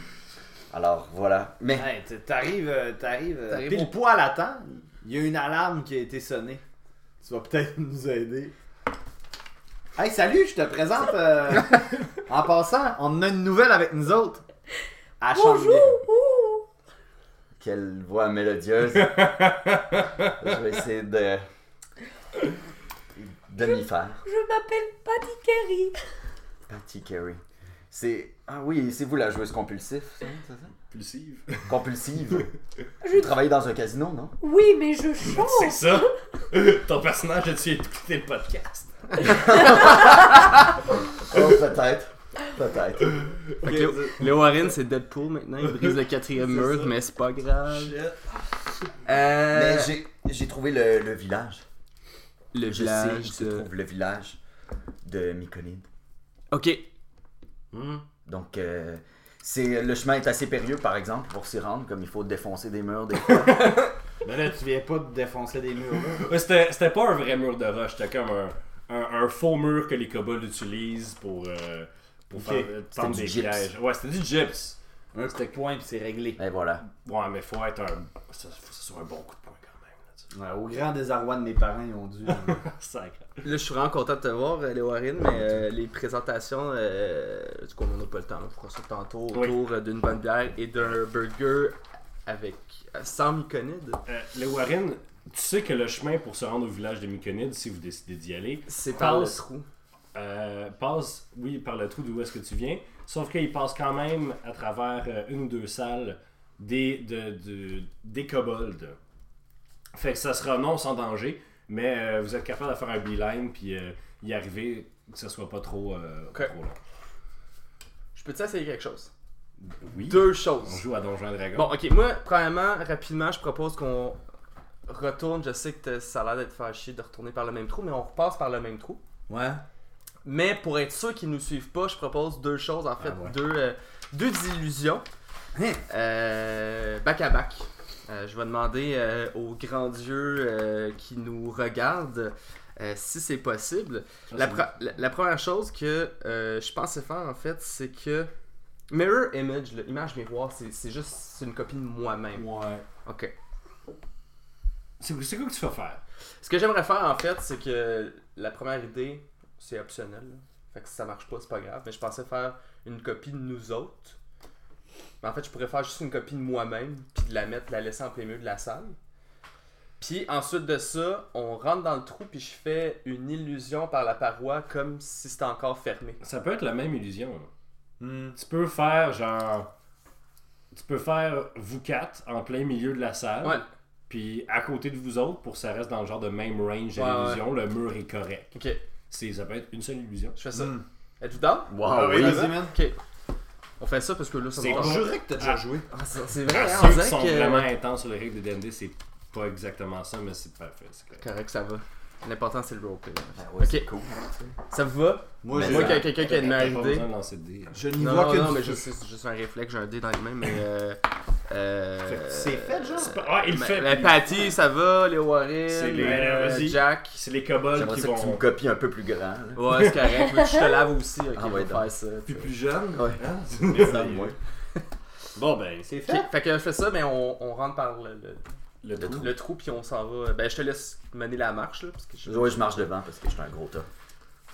Alors voilà. Mais Hey, t- t'arrives, euh, t'arrives, euh, T'arrives pile au- poil à temps. Il y a une alarme qui a été sonnée. Tu vas peut-être nous aider. Hey, salut, je te présente. euh, en passant, on a une nouvelle avec nous autres. À Bonjour! Shanghai. ouh. quelle voix mélodieuse. Je vais essayer de. de m'y faire. Je m'appelle Patty Kerry. Patty Carey. C'est. Ah oui, c'est vous la joueuse compulsive, c'est ça? Pulsive. Compulsive. Je- Vous travaillez dans un casino, non? Oui, mais je C'est Oh! chante. ça. Ton personnage, as-tu écouté le podcast? Oh, peut-être. Peut-être. Euh, Fait que Léo- Léo Warren, c'est Deadpool maintenant, il brise le quatrième mur, mais c'est pas grave. Shit. Euh, Mais j'ai- j'ai trouvé le, le village. le Je sais où village se de... trouve le village de Myconide. Ok, Donc, euh, c'est le chemin est assez périlleux, par exemple, pour s'y rendre, comme il faut défoncer des murs des fois. Ben là, tu viens pas de défoncer des murs. là. Ouais, C'était c'était pas un vrai mur de roche, c'était comme un, un- un faux mur que les kobolds utilisent pour, euh, pour Ok. faire euh, tendre du des gyps. pièges. Ouais, c'était du gyps. Un coup de poing, puis c'est réglé. Et voilà. Ouais, mais faut être un. ça- Faut que ce soit un bon coup de poing quand même. là, tu Ouais, au grand désarroi de mes parents, ils ont dû. euh, sais. Sacre. là je suis vraiment content de te voir, euh, Léo Warren, mais euh, les présentations, euh, du coup on n'a pas le temps, là, on fera ça tantôt, Oui. autour euh, d'une bonne bière et d'un burger avec... euh, sans Myconide. Euh, le Warren, tu sais que le chemin pour se rendre au village de Myconide, si vous décidez d'y aller, C'est par le Passe. trou. euh, passe, oui, par le trou d'où est-ce que tu viens, sauf qu'il passe quand même à travers euh, une ou deux salles des, de, de- des kobolds. Fait que ça sera non sans danger, mais euh, vous êtes capable de faire un beeline puis euh, y arriver que ce soit pas trop, euh, Ok. trop long. Je peux-tu essayer quelque chose? Oui. Deux On choses. joue à Donjons et Dragons. Bon, ok, moi, premièrement, rapidement, je propose qu'on retourne. Je sais que t'as- ça a l'air d'être fâché de retourner par le même trou, mais on repasse par le même trou. Ouais. Mais pour être sûr qu'ils nous suivent pas, je propose deux choses, en fait, Ah ouais. deux, euh, deux illusions. Hein? Euh, back à back. Euh, je vais demander euh, au grand Dieu euh, qui nous regarde euh, si c'est possible. Ça, La, c'est- pre- la- la première chose que euh, je pensais faire, en fait, c'est que Mirror Image, là, image miroir, c'est c'est juste c'est une copie de moi-même. Ouais. Ok. C'est c'est quoi que tu vas faire? Ce que j'aimerais faire en fait, c'est que la première idée, c'est optionnel. là. Fait que si ça marche pas, c'est pas grave. Mais je pensais faire une copie de nous autres. Mais en fait, je pourrais faire juste une copie de moi-même, puis de la mettre, la laisser en plein milieu de la salle. Puis ensuite de ça, on rentre dans le trou, puis je fais une illusion par la paroi comme si c'était encore fermé. Ça peut être la même illusion. là. Hmm. Tu peux faire genre. Tu peux faire vous quatre en plein milieu de la salle. Ouais, Puis à côté de vous autres, pour que ça reste dans le genre de même range de Ouais, ouais. l'illusion, le mur est correct. ok, C'est, ça peut être une seule illusion. je fais ça. Mm. Êtes-vous down? Wow, Ah oui, oui. hein? vas-y, man. Ok. On fait ça parce que là, ça C'est va- bon. Juré que t'as déjà joué. Ah, c'est c'est Ah, vrai, hein, on ceux qui dirait sont que- vraiment intenses sur les règles de D&D, c'est pas exactement ça, mais c'est parfait. c'est correct. Correct, ça va. L'important, c'est le roleplay. Ben ouais, c'est cool. Ça vous va? Ben, Moi, Mais Moi, ça- qu'il y a quelqu'un qui a une T'as pas meilleure idée. besoin de lancer de dés. je n'y Non, vois non, que non, du mais feu. juste, c'est juste un réflexe, j'ai un dé dans les mains, mais. Euh, Fait euh, que C'est fait, genre. C'est pas- Ah, il mais- fait. mais ben, Patty, ça va, les Warren, C'est les- Ben, euh, vas-y. Jack. C'est les kobolds J'aimerais qui ça que tu me vont. copies un peu plus grand. là. Ouais, c'est correct. mais je te lave aussi, ok, Ah, on va ouais, donc. faire ça. Puis plus jeunes. Ouais. hein? Ça, moi. Bon, ben, C'est fait. Ok, fait que je fais ça, mais on, on rentre par le, le, le le trou. trou. puis on s'en va. Ben, je te laisse mener la marche, là. Parce que je... Ouais, je marche devant parce que je suis un gros tas.